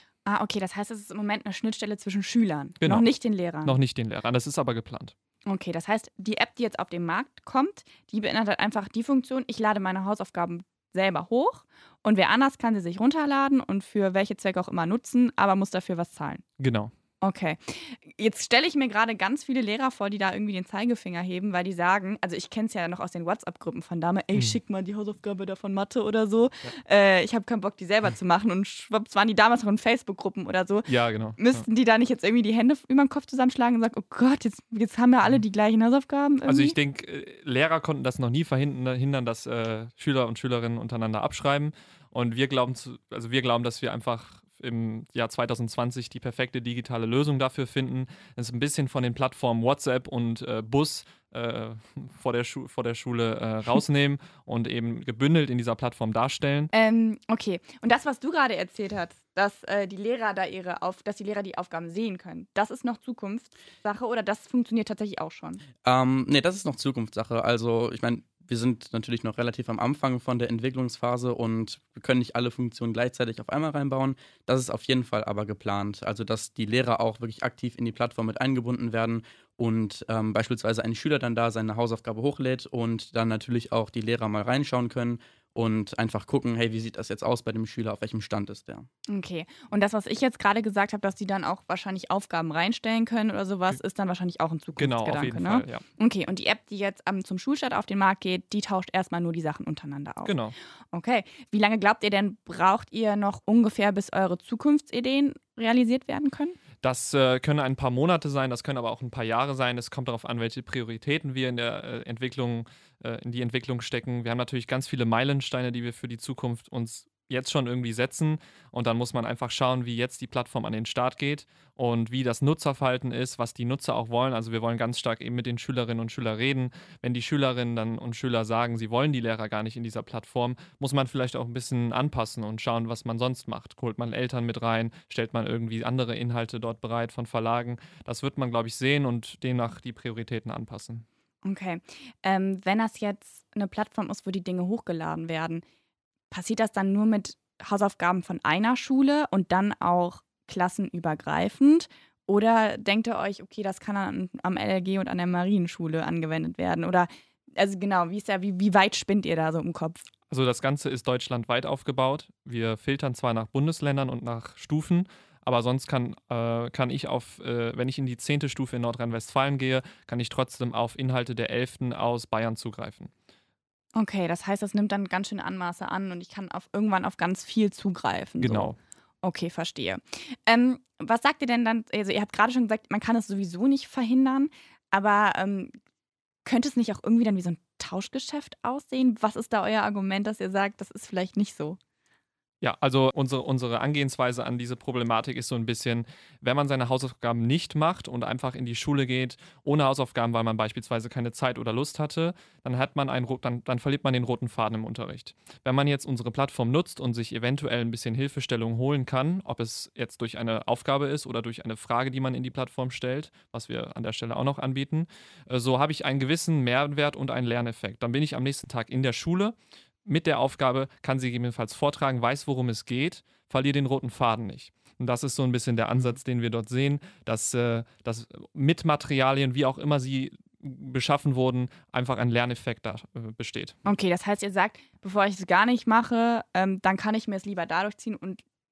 Ah, okay, das heißt, es ist im Moment eine Schnittstelle zwischen Schülern, Genau. noch nicht den Lehrern. Noch nicht den Lehrern, das ist aber geplant. Okay, das heißt, die App, die jetzt auf den Markt kommt, die beinhaltet einfach die Funktion, ich lade meine Hausaufgaben selber hoch und wer anders kann sie sich runterladen und für welche Zwecke auch immer nutzen, aber muss dafür was zahlen. Genau. Okay. Jetzt stelle ich mir gerade ganz viele Lehrer vor, die da irgendwie den Zeigefinger heben, weil die sagen, also ich kenne es ja noch aus den WhatsApp-Gruppen von damals, ey, Hm. schick mal die Hausaufgabe da von Mathe oder so. Äh, ich habe keinen Bock, die selber zu machen. Und schwupps waren die damals noch in Facebook-Gruppen oder so. Ja, genau. Müssten die da nicht jetzt irgendwie die Hände über den Kopf zusammenschlagen und sagen, oh Gott, jetzt, jetzt haben wir alle die gleichen Hausaufgaben? Irgendwie? Also ich denke, äh, Lehrer konnten das noch nie verhindern, hindern, dass äh, Schüler und Schülerinnen untereinander abschreiben. Und wir glauben, zu, also wir glauben, dass wir einfach im Jahr 2020 die perfekte digitale Lösung dafür finden. Das ist ein bisschen von den Plattformen WhatsApp und äh, Bus äh, vor, der Schu vor der Schule äh, rausnehmen und eben gebündelt in dieser Plattform darstellen. Ähm, okay. Und das, was du gerade erzählt hast, dass äh, die Lehrer da ihre Auf dass die Lehrer die Aufgaben sehen können, das ist noch Zukunftssache oder das funktioniert tatsächlich auch schon? Ähm, nee, das ist noch Zukunftssache. Also, ich meine, wir sind natürlich noch relativ am Anfang von der Entwicklungsphase und wir können nicht alle Funktionen gleichzeitig auf einmal reinbauen. Das ist auf jeden Fall aber geplant. Also, dass die Lehrer auch wirklich aktiv in die Plattform mit eingebunden werden und ähm, beispielsweise ein Schüler dann da seine Hausaufgabe hochlädt und dann natürlich auch die Lehrer mal reinschauen können und einfach gucken, hey, wie sieht das jetzt aus bei dem Schüler, auf welchem Stand ist der? Okay. Und das, was ich jetzt gerade gesagt habe, dass die dann auch wahrscheinlich Aufgaben reinstellen können oder sowas, ist dann wahrscheinlich auch ein Genau, Zukunftsgedanke, auf jeden ne? Fall, ja. Okay, und die App, die jetzt am, zum Schulstart auf den Markt geht, die tauscht erstmal nur die Sachen untereinander auf. Genau. Okay. Wie lange glaubt ihr denn, braucht ihr noch ungefähr, bis eure Zukunftsideen realisiert werden können? Das äh, können ein paar Monate sein, das können aber auch ein paar Jahre sein. Es kommt darauf an, welche Prioritäten wir in der äh, Entwicklung, äh, in die Entwicklung stecken. Wir haben natürlich ganz viele Meilensteine, die wir für die Zukunft uns jetzt schon irgendwie setzen. Und dann muss man einfach schauen, wie jetzt die Plattform an den Start geht und wie das Nutzerverhalten ist, was die Nutzer auch wollen. Also wir wollen ganz stark eben mit den Schülerinnen und Schülern reden. Wenn die Schülerinnen dann und Schüler sagen, sie wollen die Lehrer gar nicht in dieser Plattform, muss man vielleicht auch ein bisschen anpassen und schauen, was man sonst macht. Holt man Eltern mit rein, stellt man irgendwie andere Inhalte dort bereit von Verlagen. Das wird man, glaube ich, sehen und demnach die Prioritäten anpassen. Okay. Ähm, wenn das jetzt eine Plattform ist, wo die Dinge hochgeladen werden, passiert das dann nur mit Hausaufgaben von einer Schule und dann auch klassenübergreifend? Oder denkt ihr euch, okay, das kann an, am LLG und an der Marienschule angewendet werden? Oder, also genau, wie ist ja, wie, wie weit spinnt ihr da so im Kopf? Also das Ganze ist deutschlandweit aufgebaut. Wir filtern zwar nach Bundesländern und nach Stufen, aber sonst kann, äh, kann ich auf, äh, wenn ich in die zehnte Stufe in Nordrhein-Westfalen gehe, kann ich trotzdem auf Inhalte der elften aus Bayern zugreifen. Okay, das heißt, das nimmt dann ganz schön Anmaße an und ich kann auf, irgendwann auf ganz viel zugreifen. So. Genau. Okay, verstehe. Ähm, was sagt ihr denn dann? Also, ihr habt gerade schon gesagt, man kann es sowieso nicht verhindern, aber ähm, könnte es nicht auch irgendwie dann wie so ein Tauschgeschäft aussehen? Was ist da euer Argument, dass ihr sagt, das ist vielleicht nicht so? Ja, also unsere, unsere Angehensweise an diese Problematik ist so ein bisschen, wenn man seine Hausaufgaben nicht macht und einfach in die Schule geht, ohne Hausaufgaben, weil man beispielsweise keine Zeit oder Lust hatte, dann hat man einen, dann, dann verliert man den roten Faden im Unterricht. Wenn man jetzt unsere Plattform nutzt und sich eventuell ein bisschen Hilfestellung holen kann, ob es jetzt durch eine Aufgabe ist oder durch eine Frage, die man in die Plattform stellt, was wir an der Stelle auch noch anbieten, äh, so habe ich einen gewissen Mehrwert und einen Lerneffekt. Dann bin ich am nächsten Tag in der Schule mit der Aufgabe, kann sie gegebenenfalls vortragen, weiß, worum es geht, verliere den roten Faden nicht. Und das ist so ein bisschen der Ansatz, den wir dort sehen, dass, äh, dass mit Materialien, wie auch immer sie beschaffen wurden, einfach ein Lerneffekt da äh, besteht. Okay, das heißt, ihr sagt, bevor ich es gar nicht mache, ähm, dann kann ich mir es lieber dadurch ziehen und